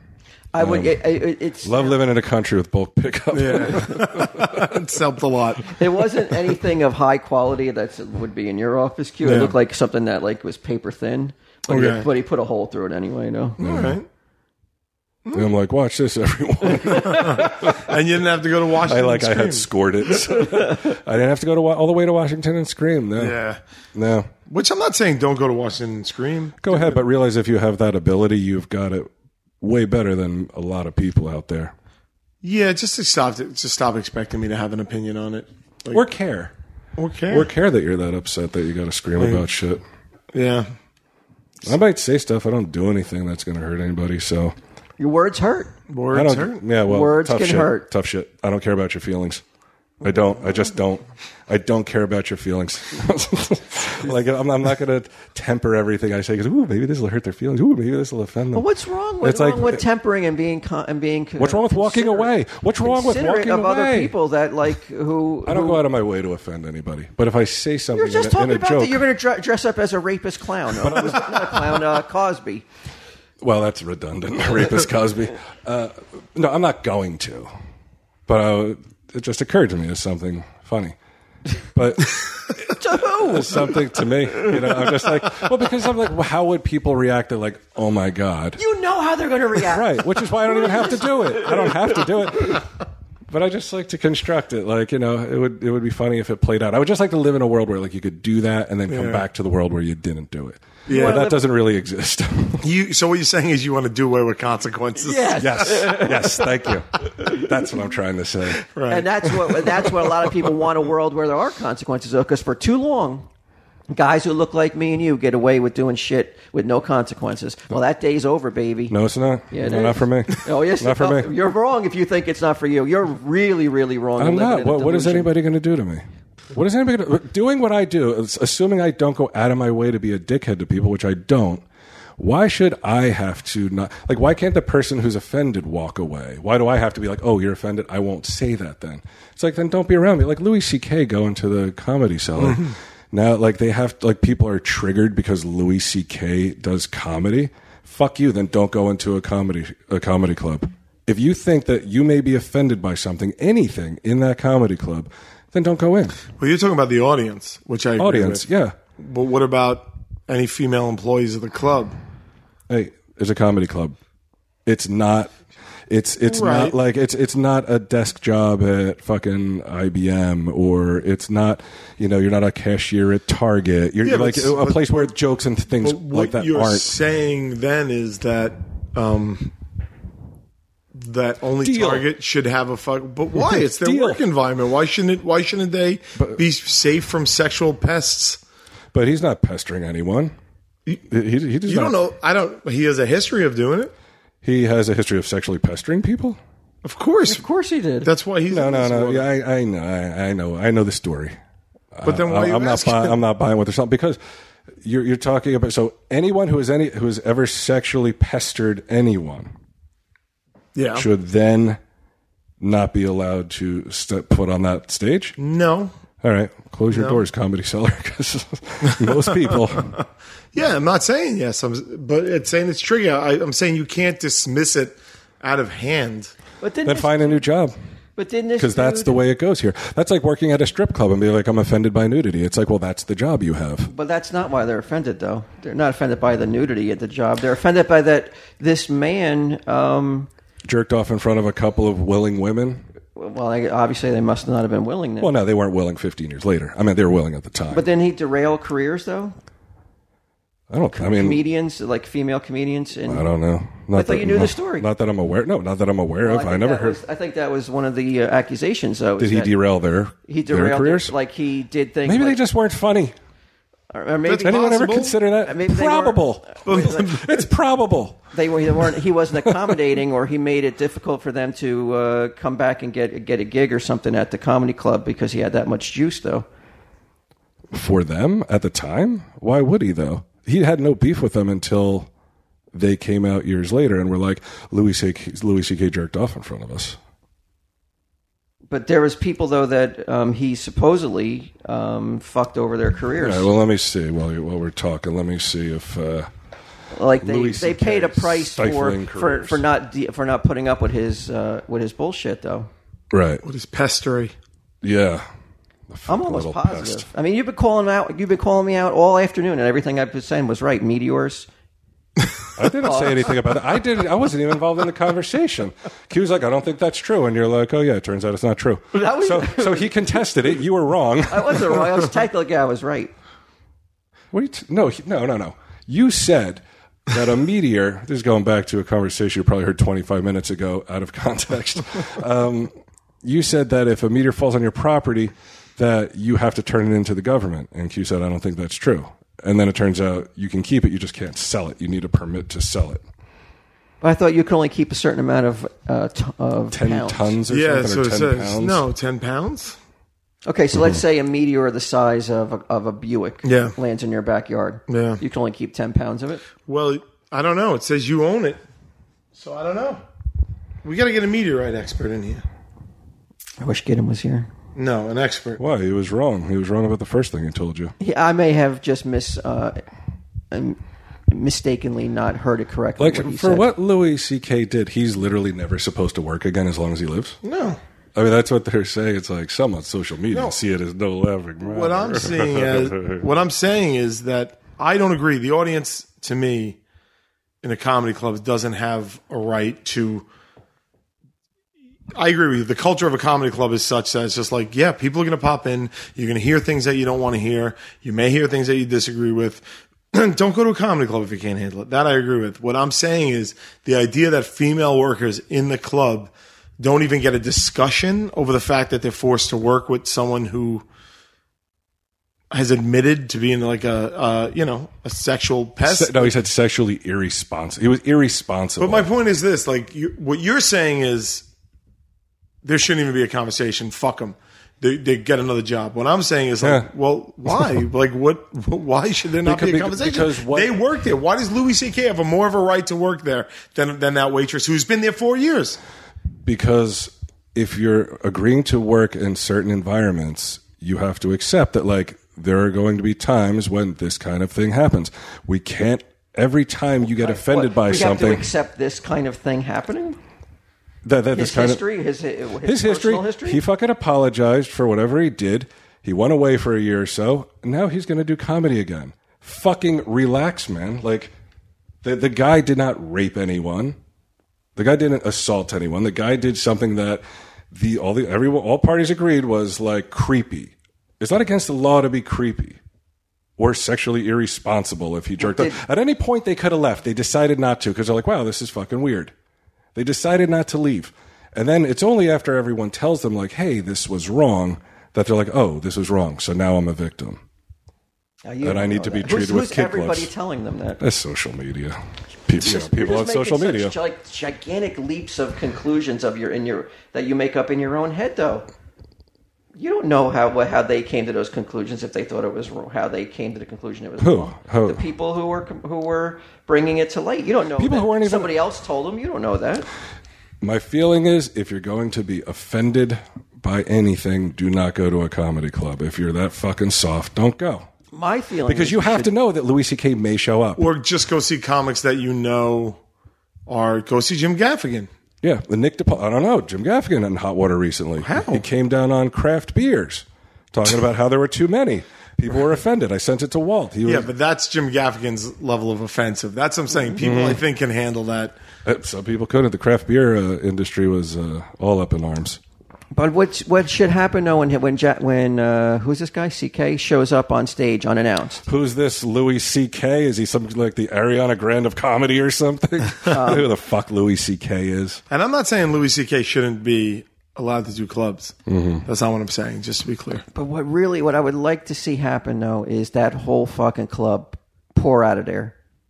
I Um, would. it- it- it's Love living in a country with bulk pickup. Yeah, it's helped a lot. It wasn't anything of high quality that would be in your office queue. It Yeah. looked like something that like was paper thin. But, Okay. he, but he put a hole through it anyway. You know. All right. And I'm like, watch this, everyone. And you didn't have to go to I Washington. like I and had Scream. scored it. so I didn't have to go to wa- all the way to Washington and scream. No, Yeah. no. Which I'm not saying don't go to Washington and Scream. Go ahead, but realize if you have that ability, you've got it way better than a lot of people out there. Yeah, just to stop just stop expecting me to have an opinion on it. Like, Or care. or care. Or care that you're that upset that you got to scream about shit. Yeah. I might say stuff. I don't do anything that's going to hurt anybody. So Your words hurt. I Words don't. hurt. Yeah, well, Words tough can shit. hurt. Tough shit. I don't care about your feelings. I don't. I just don't. I don't care about your feelings. like I'm, I'm not going to temper everything I say because ooh, maybe this will hurt their feelings. Ooh, maybe this will offend them. But what's wrong with, It's like- wrong with tempering and being con- and being? con- What's wrong with walking considerate- away? What's wrong with considerate walking of other away? people that like who? I don't who- go out of my way to offend anybody. But if I say something, You're just in a, in talking a about joke, that you're going to dr- dress up as a rapist clown. No, it was not a clown, uh, Cosby. Well, that's redundant. Rapist Cosby. Uh, no, I'm not going to. But I, it just occurred to me as something funny. But To who? it's something to me. You know, I'm just like, well, because I'm like, well, how would people react to like, oh my god, You know how they're going to react. right? Which is why I don't even have to do it. I don't have to do it. But I just like to construct it. Like you know, it would it would be funny if it played out. I would just like to live in a world where like you could do that and then come back to the world where you didn't do it. Yeah, but that doesn't really exist. You. So what you're saying is you want to do away with consequences. Yes. Yes, yes, thank you. That's what I'm trying to say. Right. And that's what that's what a lot of people want a world where there are consequences. Because for too long, guys who look like me and you get away with doing shit with no consequences. Well, that day's over, baby. No, it's not. Yeah, it No, not is. for me. Oh yes, not for oh, me. You're wrong if you think it's not for you. You're really, really wrong. I'm You're living not. in a What, what is delusion. anybody going to do to me? What is anybody gonna, doing? What I do, is assuming I don't go out of my way to be a dickhead to people, which I don't. Why should I have to not like? Why can't the person who's offended walk away? Why do I have to be like, oh, you're offended? I won't say that then. It's like then don't be around me. Like Louis C.K. going to the comedy cellar. now, like they have like people are triggered because Louis C.K. does comedy. Fuck you. Then don't go into a comedy a comedy club. If you think that you may be offended by something, anything in that comedy club, then don't go in. Well, you're talking about the audience, which I agree Audience, with. yeah. But what about any female employees of the club? Hey, it's a comedy club. It's not. It's it's Right. not like it's it's not a desk job at fucking IBM or it's not you know you're not a cashier at Target. You're, Yeah, you're but like s- a but- place where jokes and things But what like that you're aren't. saying then is that um, that only Deal. Target should have a fuck. But why? It's their Deal. work environment. Why shouldn't it? Why shouldn't they be safe from sexual pests? But he's not pestering anyone. He, he, he does You not- don't know. I don't. He has a history of doing it. He has a history of sexually pestering people. Of course. Of course he did. That's why he's No, in no, this no. world. Yeah, I, I know. I, I know. I know the story. But then why are you I'm not asking? buying. I'm not buying what they're selling because you're you're talking about. So anyone who has any who has ever sexually pestered anyone yeah. should then not be allowed to step foot on that stage. No. All right, close your doors, comedy cellar, because most people. Yeah, I'm not saying yes. I'm, but it's saying it's tricky. I, I'm saying you can't dismiss it out of hand. but didn't then this, find a new job but didn't this because that's dude- the way it goes here. That's like working at a strip club and be like, I'm offended by nudity. It's like, well, that's the job you have. But that's not why they're offended, though. They're not offended by the nudity at the job. They're offended by that this man. Um, Jerked off in front of a couple of willing women. well, I, obviously they must not have been willing. Then. Well, no, they weren't willing 15 years later. I mean, they were willing at the time. but then he derail careers, though. I don't. I mean, Comedians, like female comedians, and I don't know. Not I thought that- you knew no, the story. Not that I'm aware. No, not that I'm aware Well, of. think I never that heard. was- I think that was one of the uh, accusations, though. did he derail their He their derailed their- careers? like he did things. maybe like, they just weren't funny. or- or maybe That's Anyone ever Possible. consider that? Maybe they probable. it's probable. they were, they weren't he wasn't accommodating or he made it difficult for them to uh, come back and get get a gig or something at the comedy club because he had that much juice though for them at the time. Why would he though? He had no beef with them until they came out years later and were like, Louis C.K. Louis C.K. jerked off in front of us. but there was people though that um, he supposedly um, fucked over their careers All right. Well, let me see. While you- while we're talking, let me see if. Uh, like they, Louis they CK paid a price for, stifling for careers. for not de- for not putting up with his uh, with his bullshit though right. What is pestery? Yeah. The I'm fucking almost little positive. pest. I mean, you've been calling out, you've been calling me out all afternoon, and everything I've been saying was right. Meteors, I didn't say anything about it. I didn't. I wasn't even involved in the conversation. Q's like, I don't think that's true, and you're like, Oh yeah, it turns out it's not true. That was- so, so he contested it. You were wrong. I wasn't wrong. I was technically I was right. What are you t- no, he- no, no, no. You said that a meteor, this is going back to a conversation you probably heard 25 minutes ago out of context. Um, you said that if a meteor falls on your property, that you have to turn it into the government. And Q said, I don't think that's true. And then it turns out you can keep it, you just can't sell it. You need a permit to sell it. But I thought you could only keep a certain amount of uh, t- of 10 pounds. tons or Yeah, something, so it or 10 says pounds. no, ten pounds. Okay, so let's say a meteor the size of a, of a Buick Yeah. lands in your backyard. Yeah. You can only keep 10 pounds of it. Well, I don't know. It says you own it, so I don't know. We got to get a meteorite expert in here. I wish Gideon was here. No, an expert. Why? He was wrong. He was wrong about the first thing he told you. Yeah, I may have just mis, uh, um, mistakenly not heard it correctly. Like, what he for said. what Louis C.K. did, he's literally never supposed to work again as long as he lives. No, I mean, that's what they're saying. It's like some on social media No. see it as no laughing matter. what I'm seeing as what I'm saying is that I don't agree. The audience, to me, in a comedy club, doesn't have a right to. I agree with you. The culture of a comedy club is such that it's just like, yeah, people are going to pop in. You're going to hear things that you don't want to hear. You may hear things that you disagree with. don't go to a comedy club if you can't handle it. That I agree with. What I'm saying is the idea that female workers in the club don't even get a discussion over the fact that they're forced to work with someone who has admitted to being like a uh, you know a sexual pest. Se- no, he said sexually irresponsible. He was irresponsible. But my point is this: like, you, what you're saying is there shouldn't even be a conversation. Fuck them. They, they get another job. What I'm saying is like, Yeah. well, why? like, what? Why should there not Because- be a beca- conversation? because what- they work there. Why does Louis C.K. have a more of a right to work there than than that waitress who's been there four years? because if you're agreeing to work in certain environments, you have to accept that like there are going to be times when this kind of thing happens. We can't every time you get offended What, by we something have to accept this kind of thing happening? that, that His this kind of history? his, uh, his, his history, personal history? He fucking apologized for whatever he did. He went away for a year or so. Now he's going to do comedy again. Fucking relax, man. Like the the guy did not rape anyone. The guy didn't assault anyone. The guy did something that the all the everyone all parties agreed was like creepy. It's not against the law to be creepy or sexually irresponsible if he jerked off. At any point they could have left. They decided not to because they're like, wow, this is fucking weird. They decided not to leave. And then it's only after everyone tells them, like, hey, this was wrong, that they're like, oh, this was wrong. So now I'm a victim. Now, you and I don't need know to be that. treated who's, with who's kid everybody gloves. telling them that? That's social media. People, you know, people You're on just social making media. Such, like gigantic leaps of conclusions of your in your that you make up in your own head, though. You don't know how what- how they came to those conclusions if they thought it was wrong, how they came to the conclusion it was Who? wrong. Who? The people who were com- who were bringing it to light. You don't know. People that. who weren't even- somebody else told them. You don't know that. My feeling is if you're going to be offended by anything, do not go to a comedy club. If you're that fucking soft, don't go. My feeling Because is you have to know that Louis C.K. may show up. Or just go see comics that you know, or go see Jim Gaffigan. Yeah, the Nick DePaul. I don't know. Jim Gaffigan in hot water recently. How? He came down on craft beers, talking about how there were too many. People were offended. I sent it to Walt. He was, Yeah, but that's Jim Gaffigan's level of offensive. That's what I'm Mm-hmm. saying. People, I think, can handle that. uh, some people couldn't. The craft beer uh, industry was uh, all up in arms. But what what should happen though when when ja- when uh, who's this guy CK shows up on stage unannounced? Who's this Louis C.K.? Is he some like the Ariana Grande of comedy or something? Um, Who the fuck Louis C.K. is? And I'm not saying Louis C.K. shouldn't be allowed to do clubs. Mm-hmm. That's not what I'm saying, just to be clear. But what really what I would like to see happen though is that whole fucking club pour out of there.